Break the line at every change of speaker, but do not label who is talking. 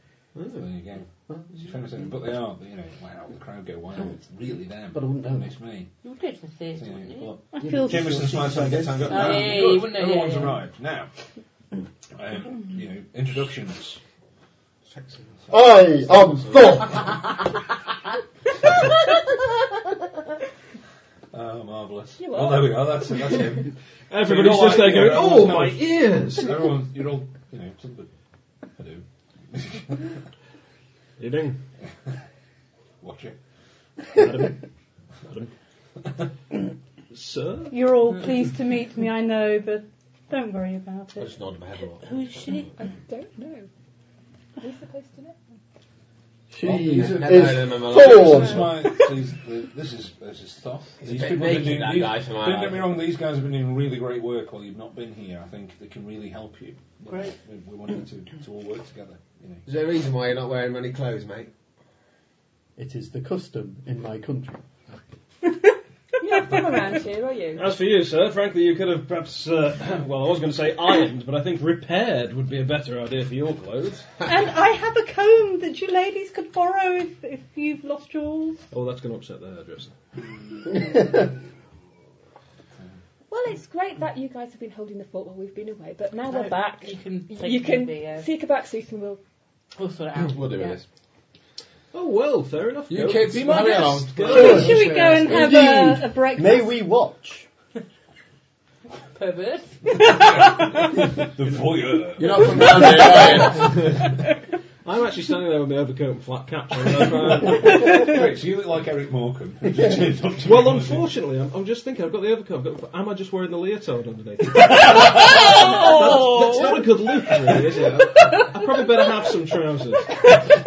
Ooh, There you go. She's famous, isn't she? But they are, you know, wow, the crowd go, wow, it's really them.
But I wouldn't know.
It's me.
You would go to the theatre, wouldn't
Yeah,
you?
but-
I feel
Jameson Smith's on get time got
Oh, yeah, yeah,
Good.
you wouldn't know, yeah,
Everyone's
yeah.
arrived. Now, um, you know, introductions.
I am Thor.
Oh, marvellous.
You
Well,
are.
there we go. That's, that's him.
Everybody's just there going, "Oh my ears!"
Everyone, you're all, you know, something. Hello.
You doing?
Watch it.
Sir?
You're all pleased to meet me. I know, but don't worry about
I
it.
just nod my head a lot.
Who's she?
I don't know. Who's supposed to know?
She is
He's a-
So
Thor.
This is my, these, the, this is this is tough. These
bit
people have been
vague,
doing,
that
these-
guy, for my
don't get me
liking.
wrong. These guys have been doing really great work while you've not been here. I think they can really help you.
Great.
We, we wanted to, to all work together. You know.
Is there a reason why you're not wearing many clothes, mate?
It is the custom in my country.
You're not from around here, are you?
As for you, sir, frankly, you could have perhaps, uh, well, I was going to say ironed, but I think repaired would be a better idea for your clothes.
And I have a comb that you ladies could borrow if, if you've lost yours.
Oh, that's going to upset the hairdresser.
Well, it's great that you guys have been holding the fort while we've been away, but now we're
No,
back.
You can take
You can
the, uh,
seek a backseat and we'll.
we'll sort it out.
We're doing
Yeah.
this.
Oh, well, fair enough.
You
Go.
kids,
be my
hurry
guest.
along.
Go.
Sure.
Should we go and have
Indeed.
a, a breakfast?
May we watch?
Pervert.
The voyeur.
You're not from around here, are you?
I'm actually standing there with my overcoat and flat cap. so I'm, uh,
Great, so you look like Eric Morecambe. You just turned up to
well,
me.
unfortunately, I'm, I'm just thinking, I've got the overcoat, I've got, am I just wearing the leotard underneath? that's, that's
Oh.
not a good look, really, is it? Oh. I probably better have some trousers.